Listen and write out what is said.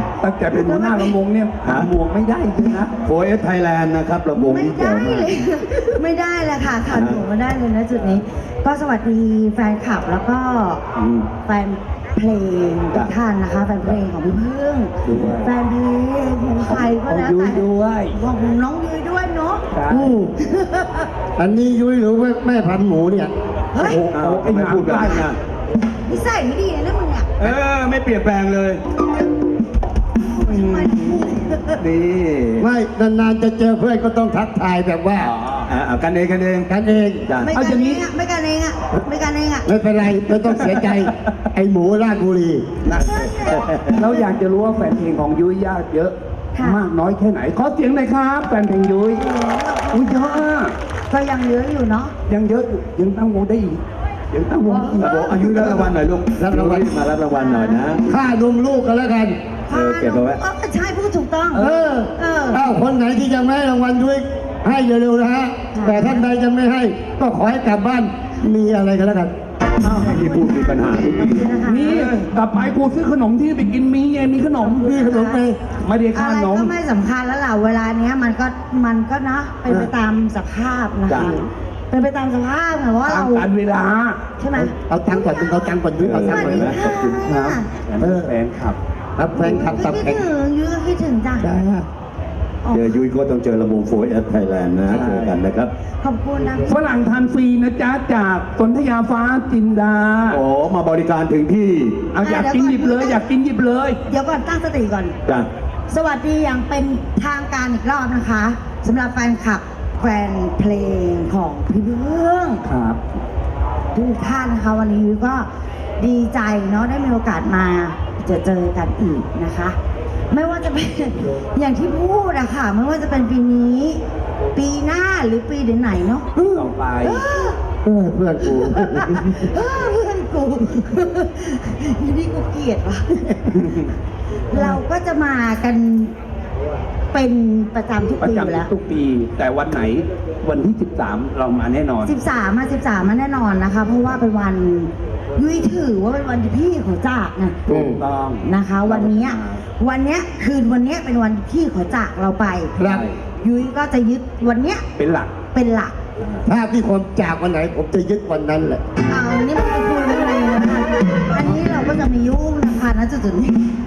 ตั้งแต่เป็นหัวหน้าลำวงเนี่ยหาหมวกไม่ได้เลยนะโฟเอสไทยแลนด์นะครับระบบไม่นี้แจ๋ได้วมากเลยไม่ได้เลยค่ะขาดหนูไม่ได้เลยนะจุดนี้ ก็สวัสดีแฟนคลับแล้วก็อืมแฟนเพลงทุกท่านนะคะแฟนเพลงของพี่พึ่งด้วยแฟนเพลงของใครก็แล้วของยุ้แต่ยด้วยของน้องยุ้ยด้วยเนาะอืมอันนี้ยุ้ยหรือว่าแม่พันธุ์หมูเนี่ย เฮ้ยโอ้อ้าวไอ้ไม่หางพูดแบบใต้นั้นนะนิสัยไม่ดีนะมึงเนี่ยเออ ไม่เปลี่ยนแปลงเลยทำไมนี่ไม่นานๆจะเจอเพื่อนก็ต้องทักทายแบบว่าอ่าเอากันเองกันเองกันเองจ้ะไม่กันเองอะไม่กันเองอะไม่กันเองอะไม่เป็นไรไม่ต้องเสียใจ ไอหมูราชบุรีเราอยากจะรู้ว่าแฟนเพลงของยุ้ยญาติเยอะค่ะมากน้อยแค่ไหน ขอเสียงหน่อยครับ แฟนเพลงยุ้ยอุ้ยเยอะอะ ก็ยังเยอะอยู่เนาะ ยังเยอะอยู่ยังตั้งวงได้อีกยังตั้งวงอีกระบบอายุรับรางวัลหน่อยลูกรับรางวัลมารับรางวัลหน่อยนะค่านมลูกกันแล้วกันเออเก็บเอาไว้ออใช่พูดถูกต้อง เออเออเอ้าคนไหนที่ยังไม่ให้รางวัลยุ้ยให้เร็วๆนะฮะแต่ท่านใดยังไม่ให้ ก็ขอให้กลับบ้านมีอะไรกันแล้วกันอ้าวที่พูดมีปัญหาทุกทีนะคะนี่กลับไปกูซื้อขนมที่ไปกินมีไงมีขนมมีขนมไปไม่ได้อะค่าไรนมก็ไม่สำคัญแล้วล่ะเวลาเนี้ยมัน ก็มันก็นะเป็นไปตามสภาพนะคะจ้ะเป็นไปตามสภาพค่ะว่าตาเรามการเวลา ใช่ไหม เอาตังค์ก่อนเอาตังค์ก่อนยุ้ยเอาสตังวัค์สก่อนดีนะค่ะครับเออแฟนคลับครับแฟนคลับตับคิแข็ดงถึงยื้อคิดถึงจ้ะจ้าอ๋อเจอยุ้ยก็ต้องเจอระบบโฟเอสไทยแลนด์นะเจอกันนะครับ ขอบคุณนะฝรั่งทานฟรีนะจ๊ะจากสนธยาฟ้าจินดาโอ้มาบริการถึงที่เอาอยากกินหยิบเลย อยากกินหยิบเลย เดี๋ยวก่อนตั้งสติก่อน จ้ะ สวัสดีอย่างเป็นทางการอีกรอบนะคะสำหรับแฟนคลับแฟนเพลงของพี่เบื้องครับ ทุกท่านนะคะวันนี้ก็ดีใจเนาะได้มีโอกาสมาเจอเจอกันอีกนะคะ ไม่ว่าจะเป็นอย่างที่พูดอะค่ะไม่ว่าจะเป็นปีนี้ ปีหน้าหรือปีไหนๆเนาะต่อไป เออเออเพื่อนกู เออเพื่อน กูยี่นี่กูเกลียดว่ะเราก็จะมากันเป็นประจำทุกประปีอยู่แล้วจำทุกปี แต่วันไหนวันที่ 13 เรามาแน่นอนสิบสามมาสิบสามมาแน่นอนนะคะ เพราะว่าเป็นวันยุ้ยถือว่าเป็นวันที่พี่ของจากนะถูกต้อง นะคะ วันเนี้ยวันเนี้ยคืนวันเนี้ยเป็นวันที่พี่ขอจากเราไปครับ ยุ้ยก็จะยึดวันเนี้ยเป็นหลัก เป็นหลัก ถ้าพี่คนจากวันไหนผมจะยึดวันนั้นแหละ เอาอันนี้มันคุยกันเลยน จะไมียุ่งนะคะณจุดๆนี้